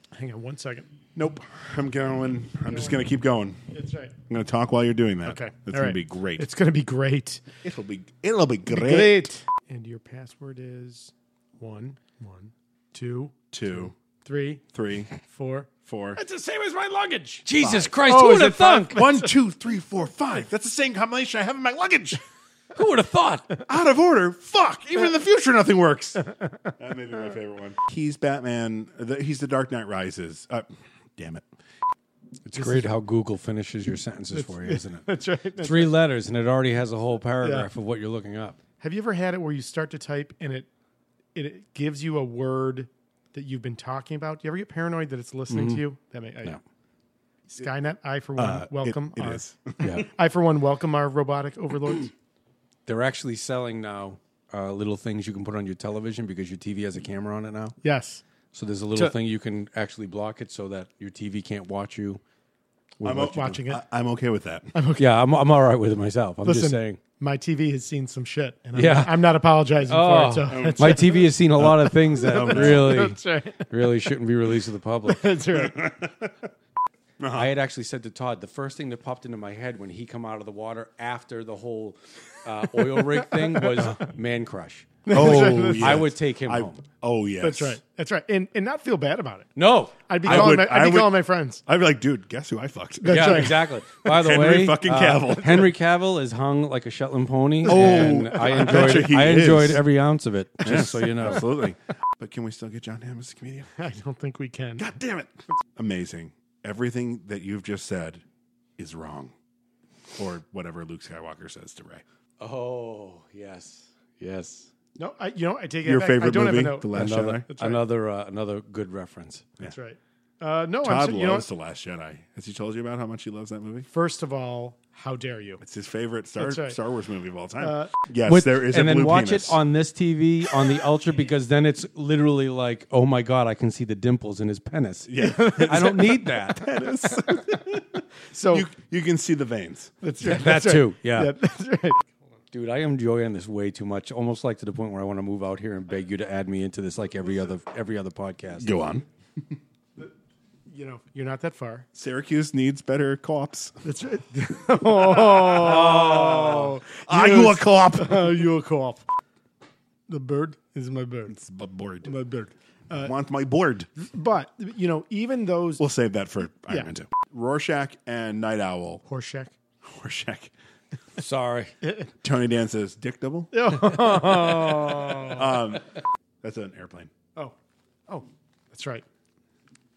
Hang on one second. Oh. Nope. I'm going. I'm just going to keep going. That's right. I'm going to talk while you're doing that. Okay. It's All going right. to be great. It's gonna be great. it'll be it'll be great. And your password is one, one, two, Two, three, three, four. four. That's the same as my luggage. Jesus Five. Christ! Oh, who is would it have five? thunk? One, two, three, four, five. That's the same combination I have in my luggage. Who would have thought? Out of order. Fuck. Even in the future, nothing works. that may be my favorite one. He's Batman. The, he's the Dark Knight Rises. Uh, damn it. It's great how Google finishes your sentences for you, isn't it? That's right. That's Three letters, and it already has a whole paragraph of what you're looking up. Have you ever had it where you start to type and it it, it gives you a word that you've been talking about? Do you ever get paranoid that it's listening to you? That may I, No. Skynet. I for one Mm-hmm. Uh, welcome. it- it our, is. Yeah. I for one welcome our robotic overlords. They're actually selling now uh, little things you can put on your television because your TV has a camera on it now. yes. So there's a little To- thing you can actually block it so that your TV can't watch you. with I'm what o- you're Watching it. I, I'm okay with that. doing. Yeah, I'm, I'm all right with it myself. I'm Listen, just saying. my TV has seen some shit, and I'm, Yeah. not, I'm not apologizing Oh, for it. So my TV has seen a lot of Oh, things that really, That's right. really shouldn't be released to the public. That's right. I had actually said to Todd, the first thing that popped into my head when he come out of the water after the whole uh, oil rig thing was man crush. Oh, I yes. would take him I- home. Oh yes, That's right. That's right. And and not feel bad about it. No, I'd be calling. my, I'd be calling my friends. I'd be like, dude, guess who I fucked? That's yeah, right. exactly. By the Henry way, fucking uh, Cavill. Henry Cavill is hung like a Shetland pony. Oh, and I I enjoyed. betcha it. he I enjoyed is. every ounce of it. Just Yes, so you know, absolutely. But can we still get John Hamm as a comedian? I don't think we can. God damn it! Amazing. Everything that you've just said is wrong, or whatever Luke Skywalker says to Ray. Oh yes, yes. No, I, you know I take it Your back. I favorite don't movie, have a note. The Last another, Jedi. That's right. another, uh, another good reference. That's right. Uh, no, I'm Todd so- you know loves The Last Jedi. Has he told you about how much he loves that movie? First of all, how dare you? It's his favorite Star, That's right. Star Wars movie of all time. Uh, yes, With- there is a and then blue watch penis. it on this TV on the Ultra because then it's literally like, oh my god, I can see the dimples in his penis. Yeah. I don't need that. So you, you can see the veins. That's Yeah, right. that That's too. right. Yeah. that's right. Dude, I am enjoying this way too much. Almost like to the point where I want to move out here and beg you to add me into this, like every other every other podcast. Go on. You know, you're not that far. Syracuse needs better co-ops. That's right. oh, Are you a co-op? Are you a co-op? The bird is my bird. It's my board. my bird. Uh, Want my board? but you know, even those We'll save that for Iron Yeah. Man Two. Rorschach and Night Owl. Horseshack. Rorschach. Sorry. Tony Dan says dick double. oh, Um, that's an airplane. oh, that's right.